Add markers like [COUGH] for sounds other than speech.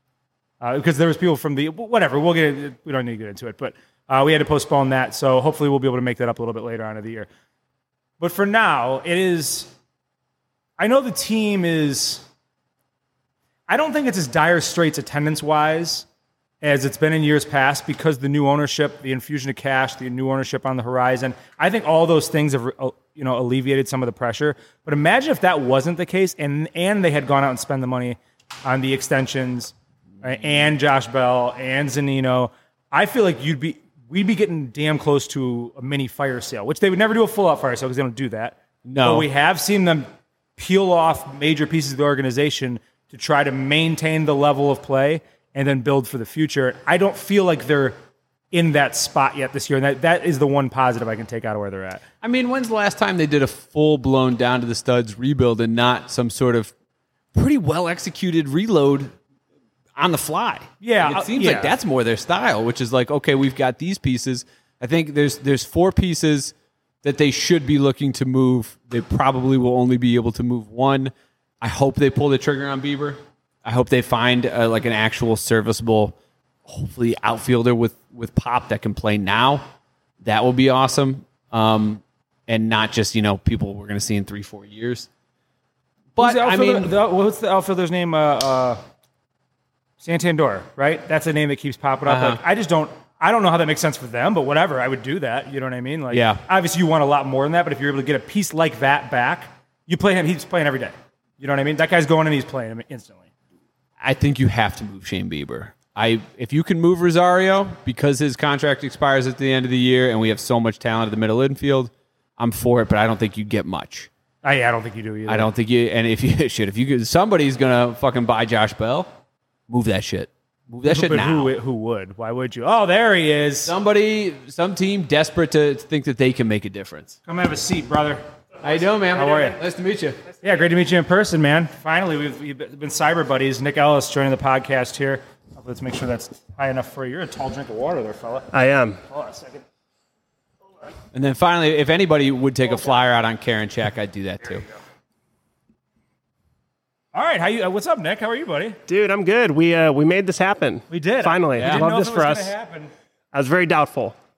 uh, because there was people from the whatever. We'll get it, we don't need to get into it, but uh, we had to postpone that. So hopefully we'll be able to make that up a little bit later on in the year. But for now, it is. I know the team is. I don't think it's as dire straits attendance wise as it's been in years past because the new ownership, the infusion of cash, the new ownership on the horizon. I think all those things have uh, you know alleviated some of the pressure. But imagine if that wasn't the case, and and they had gone out and spent the money on the extensions, uh, and Josh Bell and Zanino. I feel like you'd be we'd be getting damn close to a mini fire sale, which they would never do a full out fire sale because they don't do that. No. But we have seen them peel off major pieces of the organization to try to maintain the level of play and then build for the future. I don't feel like they're in that spot yet this year. And that, that is the one positive I can take out of where they're at. I mean, when's the last time they did a full blown down to the studs rebuild and not some sort of pretty well executed reload on the fly? Yeah, Like, uh, it seems yeah. like that's more their style, which is like, okay, we've got these pieces. I think there's there's four pieces that they should be looking to move. They probably will only be able to move one. I hope they pull the trigger on Bieber. I hope they find uh, like an actual serviceable, hopefully outfielder with with pop that can play now. That will be awesome. Um, and not just you know people we're going to see in three four years. Who's But the I outfielder- mean, the- what's the outfielder's name? Uh, uh, Santander, right? That's a name that keeps popping up. Uh-huh. Like, I just don't. I don't know how that makes sense for them, but whatever. I would do that. You know what I mean? Like, Yeah. Obviously, you want a lot more than that, but if you're able to get a piece like that back, you play him. He's playing every day. You know what I mean? That guy's going and he's playing him instantly. I think you have to move Shane Bieber. I if you can move Rosario because his contract expires at the end of the year and we have so much talent at the middle infield, I'm for it. But I don't think you get much. I, I don't think you do either. I don't think you. And if you [LAUGHS] should, if you could, somebody's gonna fucking buy Josh Bell, move that shit. Move that shit But now. who who would? Why would you? Oh, there he is. Somebody, some team desperate to think that they can make a difference. Come have a seat, brother. How you doing, man? How are you? Nice to meet you. Yeah, great to meet you in person, man. Finally, we've, we've been cyber buddies. Nick Ellis joining the podcast here. Let's make sure that's high enough for you. You're a tall drink of water there, fella. I am. Hold on a second. And then finally, if anybody would take a flyer out on Karen Check, I'd do that too. All right, how you? Uh, what's up, Nick? How are you, buddy? Dude, I'm good. We uh, we made this happen. We did. Finally. I didn't know Love if this it for was us. gonna happen. I was very doubtful.